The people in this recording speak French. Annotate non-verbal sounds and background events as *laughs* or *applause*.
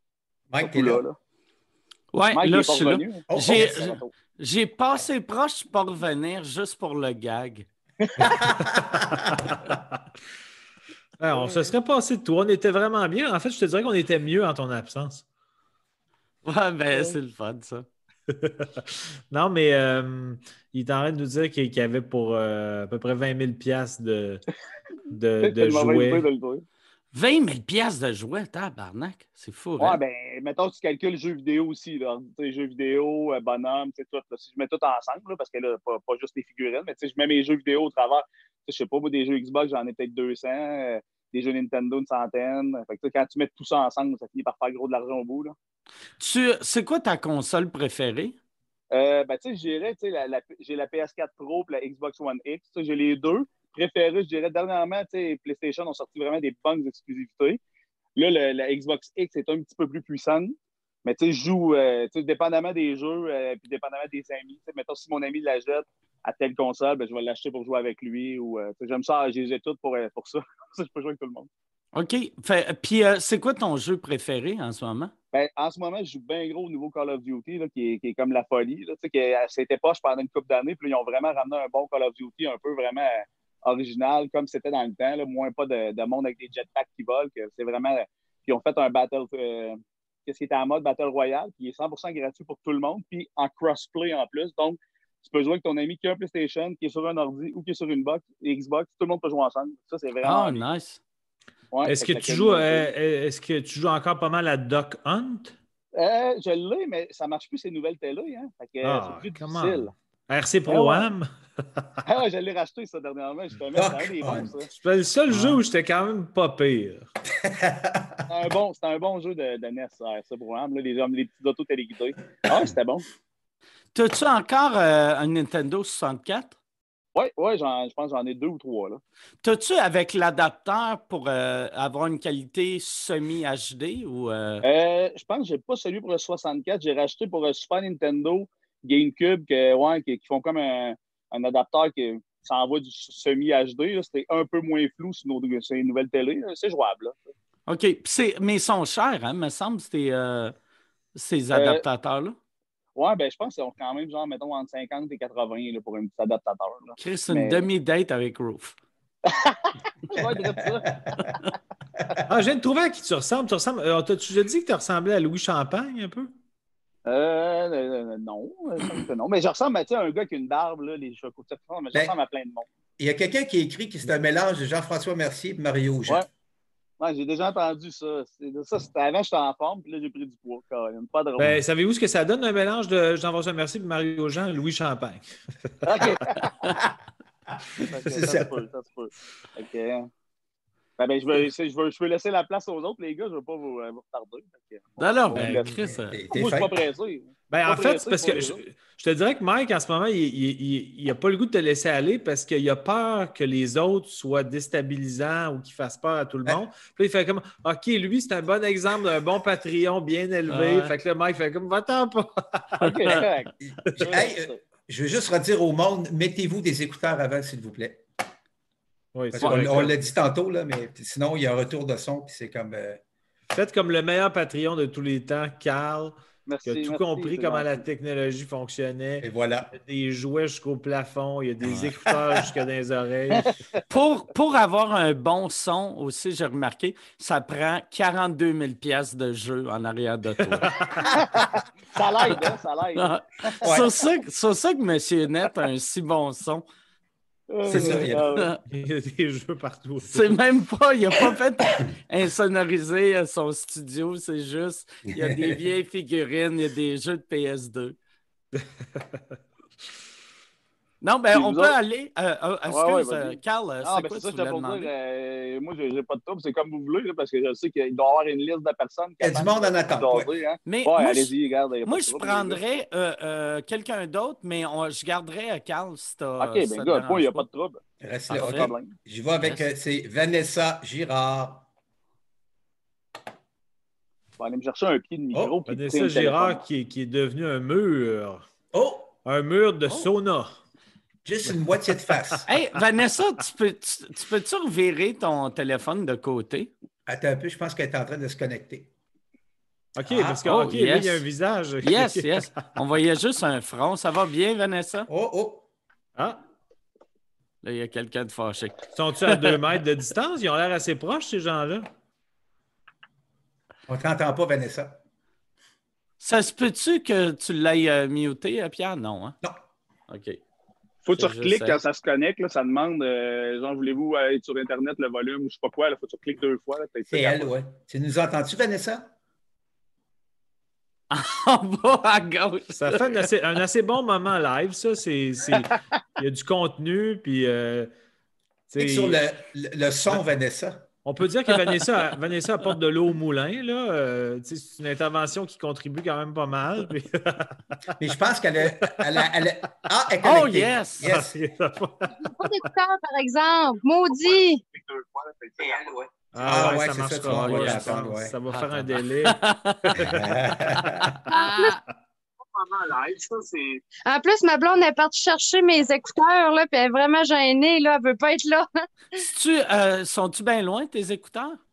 Mike, t'es Tout là. là, là. Ouais, Mike, il là, est je pas suis là. revenu. hein. Oh, J'ai- oh, Retour. J'ai passé proche pour revenir juste pour le gag. Ah, on se serait passé de toi. On était vraiment bien. En fait, je te dirais qu'on était mieux en ton *laughs* absence. Ouais, ben, c'est le fun, ça. *laughs* Non, mais euh, il est en train de nous dire qu'il qu'il y avait pour euh, à peu près 20 000 piastres de, de, C'est *laughs* de une mauvaise idée jouets. de le dire. 20 000 piastres de jouets, tabarnak. C'est fou, Ouais, hein? ben, mettons, tu calcules jeux vidéo aussi, là. Tu sais, jeux vidéo, euh, bonhomme, tu sais, tout. là. Si je mets tout ensemble, là, parce que là, pas, pas juste les figurines, mais tu sais, je mets mes jeux vidéo au travers. Tu sais, je sais pas, moi, des jeux Xbox, j'en ai peut-être 200, euh, des jeux Nintendo, une centaine. Fait que, tu sais, quand tu mets tout ça ensemble, ça finit par faire gros de l'argent au bout, là. Tu- C'est quoi ta console préférée? Euh, ben, tu sais, je dirais, tu sais, la- la- j'ai la PS4 Pro et la Xbox One X. Tu sais, J'ai les deux préférés, je dirais. Dernièrement, tu sais, PlayStation ont sorti vraiment des bonnes exclusivités. Là, le- la Xbox X est un petit peu plus puissante. Mais tu sais, je joue, euh, tu sais, dépendamment des jeux, euh, puis dépendamment des amis. Tu sais, mettons, si mon ami la jette à telle console, ben, je vais l'acheter pour jouer avec lui. Ou, euh, tu sais, j'aime ça, j'ai toutes pour, euh, pour ça. *laughs* ça, je peux jouer avec tout le monde. OK. Fait- Puis, euh, c'est quoi ton jeu préféré en ce moment? Ben, en ce moment, je joue bien gros au nouveau Call of Duty, là, qui, est, qui est comme la folie. Là, tu sais, que, euh, c'était poche pendant une couple d'années, puis là, ils ont vraiment ramené un bon Call of Duty un peu vraiment euh, original, comme c'était dans le temps. Là, moins pas de, de monde avec des jetpacks qui volent. que C'est vraiment. Puis ils ont fait un battle. euh, Qu'est-ce qui était en mode Battle Royale, qui est 100% gratuit pour tout le monde, puis en crossplay en plus. Donc, tu peux jouer avec ton ami qui a un PlayStation, qui est sur un ordi ou qui est sur une box, Xbox, tout le monde peut jouer ensemble. Ça, c'est vraiment. Ah, nice. ouais, Est-ce fait que, ça tu fait joues, une- euh, euh, est-ce que tu joues encore pas mal à Duck Hunt? Euh, je l'ai, mais ça marche plus ces nouvelles télés. Hein. Fait que, Ah, c'est plus come on. difficile. RC Pro Ah ouais. Am? *laughs* Ah, je l'ai racheté ça dernièrement, justement. C'était un des bons, ça. C'était le Ah. seul jeu où j'étais quand même pas pire. C'était un bon, c'était un bon jeu de, de NES, ça, ça, pour Ham, là, les, hommes- les petits autos téléguidés. Ah, c'était bon. T'as-tu encore euh, un Nintendo 64? Oui, ouais, j'en- je pense que j'en ai deux ou trois. Là. T'as-tu avec l'adapteur pour euh, avoir une qualité semi-HD ou. euh, Euh, je pense que j'ai pas celui pour le 64. J'ai racheté pour le Super Nintendo GameCube que, ouais, qui, qui font comme un, un adapteur qui s'envoie du semi-HD. là. C'était un peu moins flou sur, nos, sur les nouvelles télé. C'est jouable. là. OK. Puis c'est- Mais ils sont chers, hein, me semble, ces, euh, ces adaptateurs-là. Ouais, ben je pense qu'ils ont quand même, genre, mettons, entre 50 et 80 là, pour un petit adaptateur. là. Chris, c'est une mais- demi-date avec Roof. Ouais, direct ça. Ah, je viens de trouver à qui tu ressembles. Tu ressembles. euh, on t'a- tu as dit que tu ressemblais à Louis Champagne un peu? Euh, euh, euh, non, euh, je pense que non. Mais je ressemble à tu sais, un gars qui a une barbe, là, les cheveux courts. Je ressemble je Ben- ressemble à plein de monde. Il y a quelqu'un qui écrit que c'est un mélange de Jean-François Mercier et Mario Jean. Ouais. Ouais, j'ai déjà entendu ça. C'est- ça c'était avant, j'étais en forme, puis là, j'ai pris du poids. Colin. Pas drôle. Ben, savez-vous ce que ça donne un mélange de Jean-François Mercier et Mario Jean *laughs* Louis Champagne? OK. *laughs* Fait que C'est ça. ça. se peut, ça se peut. Fait que, Ben, ben, je, veux, c'est- je, veux, je veux laisser la place aux autres, les gars. Je veux pas vous, euh, vous retarder. Fait que- Alors, Ben, ben, Chris, euh, T'es- t'es moi, je suis fin. pas pressé. Ben, Pas en fait, pressé c'est parce que pour les je, autres. je te dirais que Mike, en ce moment, il- il il- il a pas le goût de te laisser aller parce qu'il a peur que les autres soient déstabilisants ou qu'ils fassent peur à tout le Ouais. Ah. monde. Puis là, il fait comme OK, lui, c'est un bon exemple d'un bon Patreon bien élevé. Ouais. Fait que là, Mike fait comme Va-t'en pas. OK, correct. *laughs* Hey, euh, je veux juste redire au monde, mettez-vous des écouteurs avant, s'il vous plaît. Oui, Parce c'est qu'on- correct. on l'a dit tantôt, là, mais sinon, il y a un retour de son, puis c'est comme. euh, Faites comme le meilleur Patreon de tous les temps, Carl, qui a tout compris comment la technologie et fonctionnait. voilà. Il y a Des jouets jusqu'au plafond, il y a des *laughs* écouteurs jusque dans les oreilles. *laughs* pour, pour avoir un bon son aussi, j'ai remarqué, ça prend 42 000 pièces de jeu en arrière de *laughs* toi. Ça l'aide, hein, ça l'aide. *laughs* Ah, C'est ça, que- c'est ça que Monsieur Net a un si bon son. C'est ça, il y a- Ah, ouais. *laughs* *laughs* Il y a des jeux partout. C'est même *coughs* pas, il n'a pas *laughs* fait insonoriser euh, son studio, c'est juste, il y a des vieilles figurines, il y a des jeux de *laughs* PS2. Non, ben Puis on vous peut autres? aller. euh, euh, excuse, Ouais, ouais, vas-y. euh, Carl, euh, Ah, c'est ben quoi tu c'est ça, voulais j'étais pour dire. demander? euh, moi, j'ai j'ai pas de trouble, c'est comme vous voulez, là, parce que je sais qu'il doit y avoir une liste de personnes. Il y a du monde en attente, Ouais, hein. Mais ouais moi, je, allez-y, regarde. y a pas moi, de je trouble, prendrais euh, euh, quelqu'un d'autre, mais on- je garderais euh, Carl si les t'as. Ah, gars. OK, si ça ben, te gars, le point, il n'y a dérange pas de trouble. Reste Pas là. de Parfait. OK. problème. J'y vais avec euh, c'est Vanessa Girard. On va aller me chercher un pied de micro. puis Vanessa tiens, Gérard téléphone. qui est, qui est devenu un mur. Oh, Un mur de Oh. sauna. juste une moitié de face. *laughs* Hey, Vanessa, tu peux-tu tu peux-tu revirer ton téléphone de côté? Attends un peu, je pense qu'elle est en train de se connecter. OK, Ah, parce que, oh, OK, là, il y a un yes. visage. *laughs* Yes, yes. On voyait juste un front. Ça va bien, Vanessa? Oh, oh. Ah, Là, il y a quelqu'un de fâché. sont-ils à *laughs* deux mètres de distance? Ils ont l'air assez proches, *laughs* ces gens-là. On ne t'entend pas, Vanessa. Ça se peut-tu que tu l'aies euh, muté, euh, Pierre? Non, hein? Non. OK. Faut que tu C'est juste recliques ça. quand ça se connecte, là, ça demande, euh, genre, voulez-vous être sur Internet, le volume ou je sais pas quoi, là, faut que tu cliques deux fois. là, peut-être C'est ça. elle, oui. Tu nous entends-tu, Vanessa? En bas à gauche. Ça fait un assez, un assez bon moment live, ça. C'est, c'est- il y a du contenu, puis. euh, tu sais, Clique sur le, le- le son, Vanessa. On peut dire que Vanessa, Vanessa apporte de l'eau au moulin, là. Euh, tu sais, c'est une intervention qui contribue quand même pas mal. *laughs* puis- Mais je pense qu'elle a, elle a- elle a- Ah, elle est Oh connectée. yes! Ah, Yes. Pas d'écouteurs, par exemple. Maudit. Clique deux fois, là, peut-être ça. Ah, Ah, ouais, ouais, ça c'est ça, marche tu vas avoir pas. l'attendre, ouais. Ça va faire *laughs* un délai. Ah. Ah, En plus, ma blonde, elle est partie chercher mes écouteurs, là, puis elle est vraiment gênée, là. Elle veut pas être là. *laughs* tu euh, sont-tu bien loin, tes écouteurs?